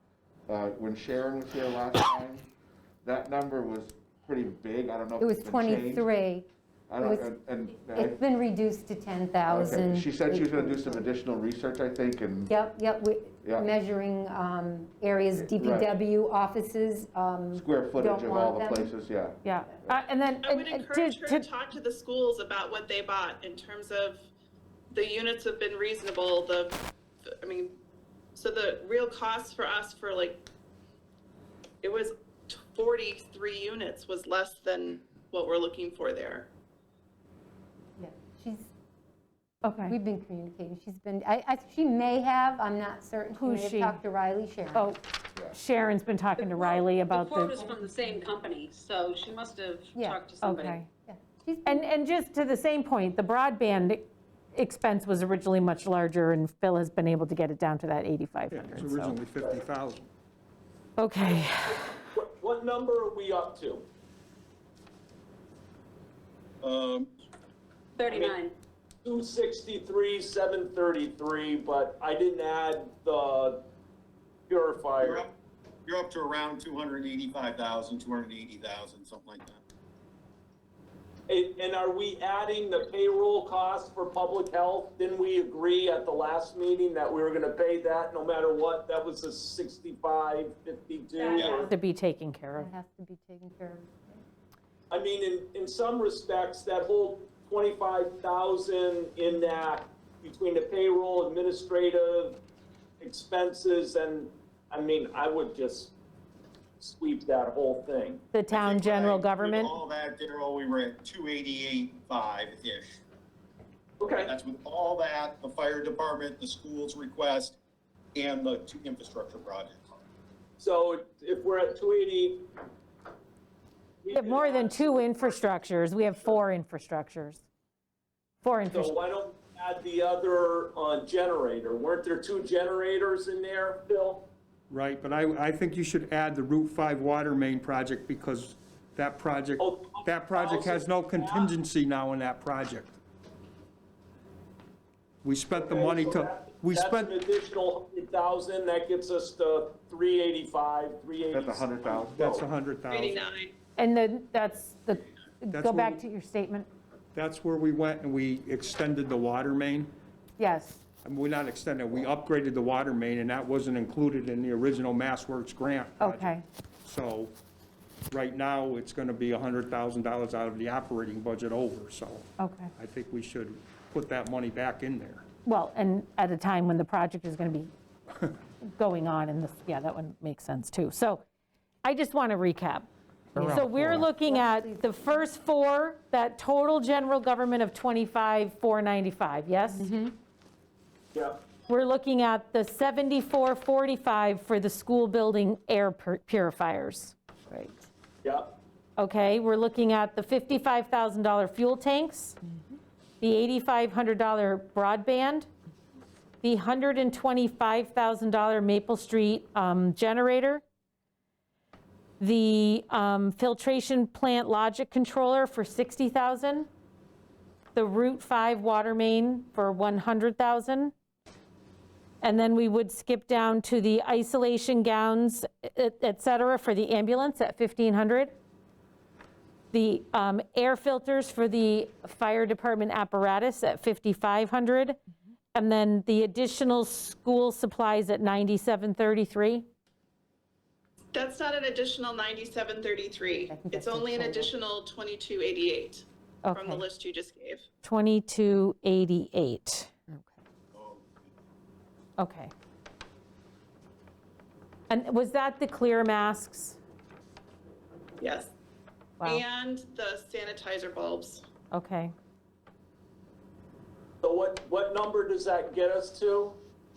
uh, when Sharon was here last time, that number was pretty big. I don't know if It was it's been changed. 23. I it don't, was- and- and. I- It's been reduced to okay. 10,000. She said she was going to do some additional research, I think, and, Yep, yep, we- Yeah. measuring um, areas, Right. DPW offices. um, square footage Don't of all want the them. places, yeah. Yeah, Uh, and then, I would and- and encourage to- her to to- talk to the schools about what they bought in terms of the units have been reasonable, the, I mean, so the real cost for us for like, it was 43 units was less than what we're looking for there. yeah, She's, okay. we've been communicating, she's been, I, I- she may have, I'm not certain. Who's may have she? Talked to Riley Sharon. Oh, Sharon's been talking to Riley about The quote is the, from the same company, so she must have Yeah, talked to somebody. okay. Yeah, she's been- And, and just to the same point, the broadband expense was originally much larger, and Phil has been able to get it down to that It's 8,500, so. originally 50,000. Okay, What, what number are we up to? Um, 39. Two sixty-three, seven thirty-three, but I didn't add the You're purifier. up, you're up to around 285,000, 280,000, something like that. And, and are we adding the payroll cost for public health? Didn't we agree at the last meeting that we were gonna pay that no matter what? That was a sixty-five, fifty-two. Yeah. to be taken care of. That has to be taken care of. I mean, in, in some respects, that whole twenty-five thousand in that, between the payroll, administrative expenses, and, I mean, I would just sweep that whole thing. The town general Right, with government, all that, Daryl, we were at 288.5-ish. Okay, That's with all that, the fire department, the school's request, and the two infrastructure projects. so if we're at two eighty. we have more than two infrastructures, we have four infrastructures. Four So infrastructures. why don't we add the other, uh, generator? Weren't there two generators in there, Bill? Right, but I, I think you should add the Route 5 water main project because that project, Oh, that project has no contingency now in that project. We spent the money Okay, so to, that- we That's spent, an additional 100,000, that gets us to 385, 380. That's 100,000. that's Oh, 100,000. 39. And then, that's the, That's go what back we- to your statement. That's where we went and we extended the water main. Yes, I mean, we're not extending, we upgraded the water main and that wasn't included in the original MassWorks grant. project. okay, So right now, it's going to be $100,000 out of the operating budget over, so okay. I think we should put that money back in there. Well, and at a time when the project is going to be going on in this, yeah, that one makes sense too. So I just want to recap. So we're looking at the first four, that total general government of 25,495, yes? Yeah. We're looking at the 7445 for the school building air pur- purifiers. Right. Yep. Okay, we're looking at the $55,000 fuel tanks, the $8,500 broadband, the $125,000 Maple Street um, generator, the um, filtration plant logic controller for $60,000, the Route 5 water main for $100,000, and then we would skip down to the isolation gowns, et et cetera, for the ambulance at 1,500 the um, air filters for the fire department apparatus at 5,500, and then the additional school supplies at 9,733? That's not an additional 9733. It's only an additional 2288 from the Okay. list you just gave. 2288. Okay. And was that the clear masks? Yes. Wow, And the sanitizer bulbs. okay. So what, what number does that get us to?